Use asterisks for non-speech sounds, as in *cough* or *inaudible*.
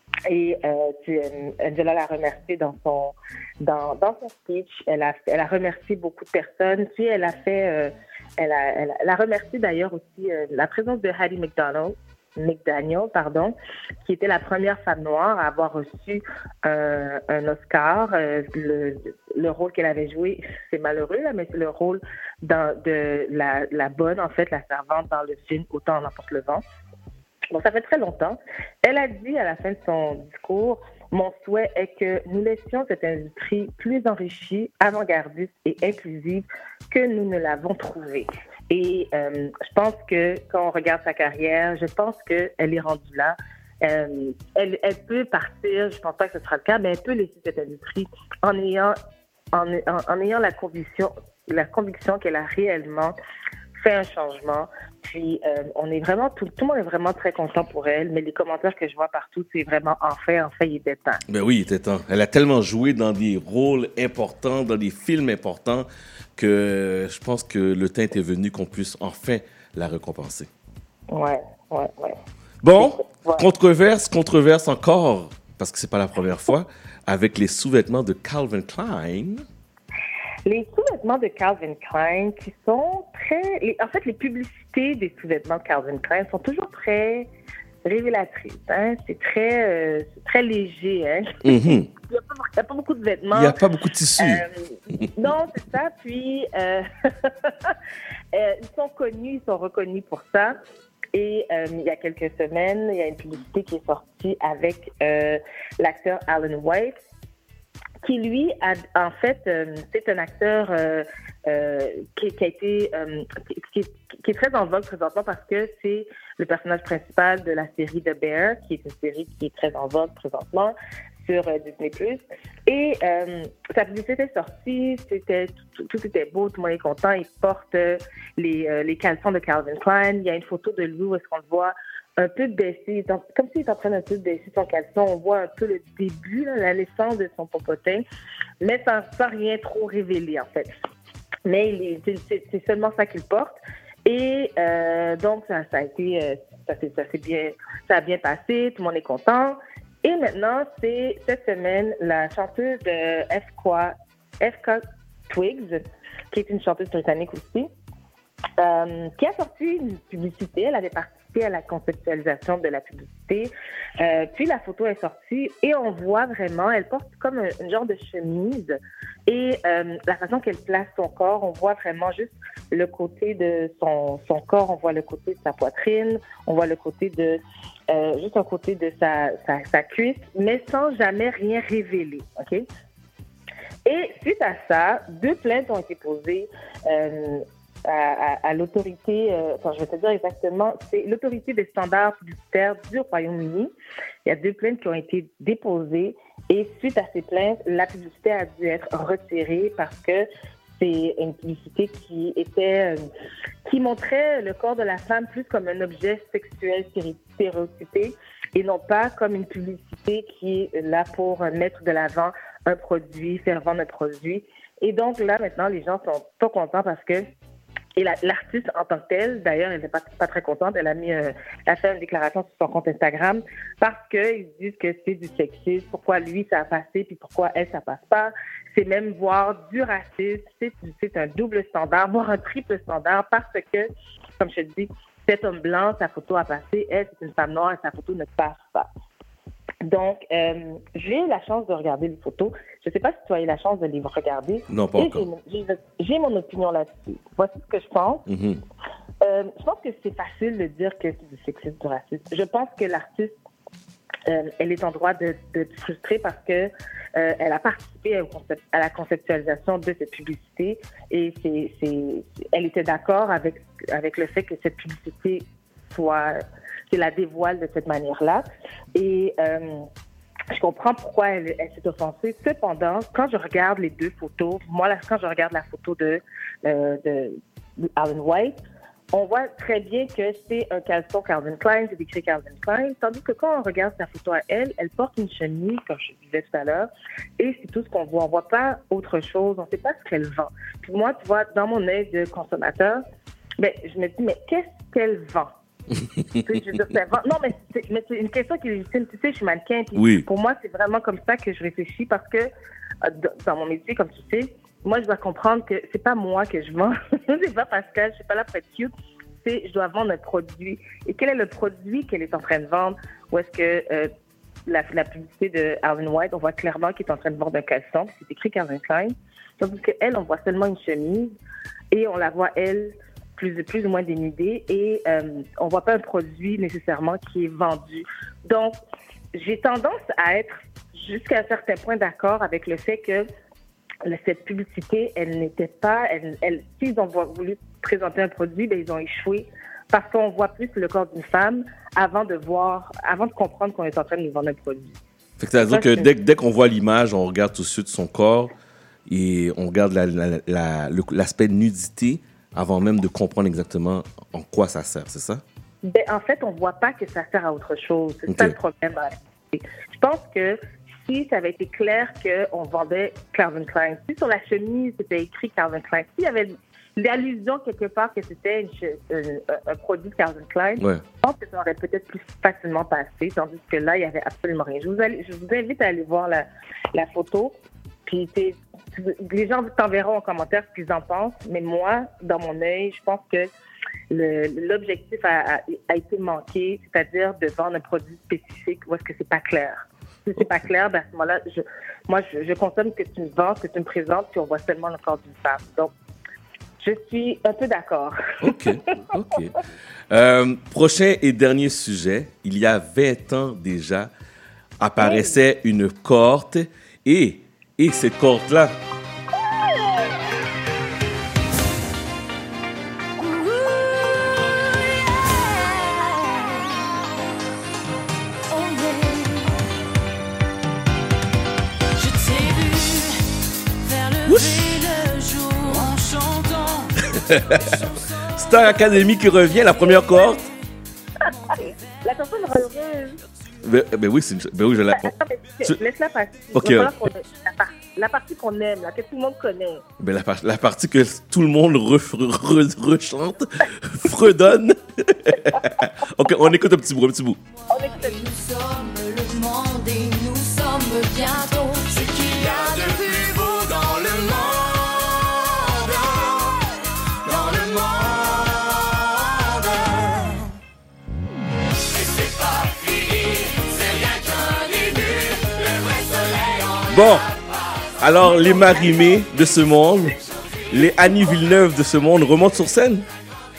Et euh, euh, Angela l'a remercié dans son dans, dans son speech. Elle a elle a remercié beaucoup de personnes. Puis elle a fait euh, elle a elle elle a remercié d'ailleurs aussi euh, la présence de Hattie McDonald. McDaniel, pardon, qui était la première femme noire à avoir reçu euh, un Oscar. Euh, le, le rôle qu'elle avait joué, c'est malheureux, là, mais c'est le rôle dans, de la, la bonne, en fait, la servante dans le film Autant en emporte le vent. Bon, ça fait très longtemps. Elle a dit à la fin de son discours, mon souhait est que nous laissions cette industrie plus enrichie, avant-gardiste et inclusive que nous ne l'avons trouvée. Et euh, je pense que quand on regarde sa carrière, je pense qu'elle est rendue là. Euh, elle, peut partir, je pense pas que ce sera le cas, mais elle peut laisser cette industrie en ayant, en ayant la conviction, la conviction qu'elle a réellement fait un changement. Puis euh, on est vraiment, tout, tout le monde est vraiment très content pour elle, mais les commentaires que je vois partout, c'est vraiment enfin, enfin, il était temps. Ben oui, il était temps. Elle a tellement joué dans des rôles importants, dans des films importants, que je pense que le temps était venu qu'on puisse enfin la récompenser. Ouais, ouais, ouais. Bon, Ouais. controverse, controverse encore, parce que c'est pas la première fois, avec les sous-vêtements de Calvin Klein. Les sous-vêtements de Calvin Klein qui sont très... les- en fait, les publicités des sous-vêtements de Calvin Klein sont toujours très révélatrices. Hein? C'est très, euh, très léger. Hein? Mhm. *laughs* Il n'y a, pas- a beaucoup de vêtements. Il n'y a pas beaucoup de tissu. Euh, non, c'est ça. Puis, euh, *laughs* euh, ils sont connus, ils sont reconnus pour ça. Et euh, il y a quelques semaines, il y a une publicité qui est sortie avec euh, l'acteur Alan White, qui lui, a, en fait, euh, c'est un acteur euh, euh, qui, qui a été, euh, qui, qui- est très en vogue présentement parce que c'est le personnage principal de la série The Bear, qui est une série qui est très en vogue présentement sur euh, Disney+. Et euh, sa publicité était sortie, c'était, tout, était beau, tout le monde est content. Il porte les, les caleçons de Calvin Klein. Il y a une photo de lui où est-ce qu'on le voit un peu baissé, en- comme s'il est en train d'un peu baisser son caleçon. On voit un peu le début, la naissance de son popotin, mais sans, sans rien trop révéler, en fait. Mais c'est- seulement ça qu'il porte. Et euh, donc, ça, ça a été, euh, ça, ça, bien, ça a bien passé, tout le monde est content. Et maintenant, c'est cette semaine la chanteuse de FK, Twigs, qui est une chanteuse britannique aussi, euh, qui a sorti une publicité. Elle avait à la conceptualisation de la publicité. Euh, puis la photo est sortie et on voit vraiment, elle porte comme un, genre de chemise et euh, la façon qu'elle place son corps, on voit vraiment juste le côté de son, son corps, on voit le côté de sa poitrine, on voit le côté de euh, juste un côté de sa, sa, sa cuisse, mais sans jamais rien révéler. OK? Et suite à ça, deux plaintes ont été posées à, l'autorité, euh, enfin, je vais te dire exactement, c'est l'autorité des standards publicitaires du Royaume-Uni. Il y a deux plaintes qui ont été déposées et suite à ces plaintes, la publicité a dû être retirée parce que c'est une publicité qui était, euh, qui montrait le corps de la femme plus comme un objet sexuel stéréotypé et non pas comme une publicité qui est là pour mettre de l'avant un produit, faire vendre un produit. Et donc là, maintenant, les gens sont pas contents parce que et la- l'artiste en tant que telle, d'ailleurs, elle n'est pas, très contente. Elle a mis, euh, elle a fait une déclaration sur son compte Instagram parce qu'ils disent que c'est du sexisme. Pourquoi lui ça a passé puis pourquoi elle ça passe pas? C'est même voir du racisme. C'est c'est un double standard, voire un triple standard parce que, comme je te dis, cet homme blanc, sa photo a passé. Elle, c'est une femme noire et sa photo ne passe pas. Donc, euh, j'ai eu la chance de regarder les photos. Je ne sais pas si tu as eu la chance de les regarder. Non, pas encore. j'ai- mon opinion là-dessus. Voici ce que je pense. Mhm. Euh, je pense que c'est facile de dire que c'est du sexisme, du racisme. Je pense que l'artiste, euh, elle est en droit de, de être frustrée parce que euh, elle a participé concept- à la conceptualisation de cette publicité et c'est, c'est, elle était d'accord avec avec le fait que cette publicité soit, c'est la dévoile de cette manière-là. Et je comprends pourquoi elle, s'est offensée. Cependant, quand je regarde les deux photos, moi, là, quand je regarde la photo de, euh, de, Alan White, on voit très bien que c'est un caleçon Calvin Klein, c'est écrit Calvin Klein, tandis que quand on regarde sa photo à elle, elle porte une chemise, comme je disais tout à l'heure, et c'est tout ce qu'on voit. On voit pas autre chose, on sait pas ce qu'elle vend. Puis moi, tu vois, dans mon œil de consommateur, ben, je me dis, mais qu'est-ce qu'elle vend? Tu sais, je veux dire, ça vend- Non, mais c'est, une question qui est légitime. Tu sais, je suis mannequin. puis Oui. Pour moi, c'est vraiment comme ça que je réfléchis parce que euh, dans mon métier, comme tu sais, moi, je dois comprendre que c'est pas moi que je vends. *laughs* c'est pas Pascal, je suis pas là pour être cute. C'est, je dois vendre un produit. Et quel est le produit qu'elle est en train de vendre? Ou est-ce que euh, la, la publicité de White, on voit clairement qu'il est en train de vendre un caleçon, c'est écrit Calvin Klein. Tandis qu'elle, on voit seulement une chemise et on la voit, elle, plus, plus ou moins dénudée et euh, on voit pas un produit nécessairement qui est vendu. Donc, j'ai tendance à être jusqu'à un certain point d'accord avec le fait que cette publicité, elle n'était pas, elle, elle, s'ils ont vo- voulu présenter un produit, ben, ils ont échoué parce qu'on voit plus le corps d'une femme avant de voir, avant de comprendre qu'on est en train de nous vendre un produit. Que c'est-à-dire que dès, dès qu'on voit l'image, on regarde tout de suite son corps et on regarde la- la- l'aspect nudité avant même de comprendre exactement en quoi ça sert, c'est ça? Ben, en fait, on voit pas que ça sert à autre chose. C'est Ok. ça le problème. réalité. Je pense que si ça avait été clair qu'on vendait Calvin Klein, si sur la chemise c'était écrit Calvin Klein, s'il y avait l'allusion quelque part que c'était un, produit Calvin Klein, Ouais. je pense que ça aurait peut-être plus facilement passé, tandis que là, il y avait absolument rien. Je vous, allez- je vous invite à aller voir la, la photo. Puis les gens t'enverront en commentaire ce qu'ils en pensent, mais moi, dans mon œil, je pense que l'objectif a, a- a été manqué, c'est-à-dire de vendre un produit spécifique où est-ce que c'est pas clair. Si c'est pas clair, ben à ce moment-là, je, moi, je, je consomme que tu me vends, que tu me présentes, puis on voit seulement le corps d'une femme. Donc, je suis un peu d'accord. OK, OK. Euh, prochain et dernier sujet. Il y a 20 ans déjà, apparaissait une cohorte et, et cette cohorte-là, Je t'ai vu lever *laughs* le jour en chantant. Star Academy qui revient, la première cohorte. La personne heureuse. Ben, ben oui, c'est une- ben oui, je la... Attends, mais Tu- laisse-la passer. Ok, Il va falloir ok. qu'on- la, par- la partie qu'on aime, là, que tout le monde connaît. Ben, la, par- la partie que tout le monde re- re- rechante, *laughs* fredonne. *laughs* ok, on écoute un petit bout, un petit bout. Nous sommes le monde et nous sommes bientôt Bon, alors les Marimé de ce monde, les Annie Villeneuve de ce monde remontent sur scène?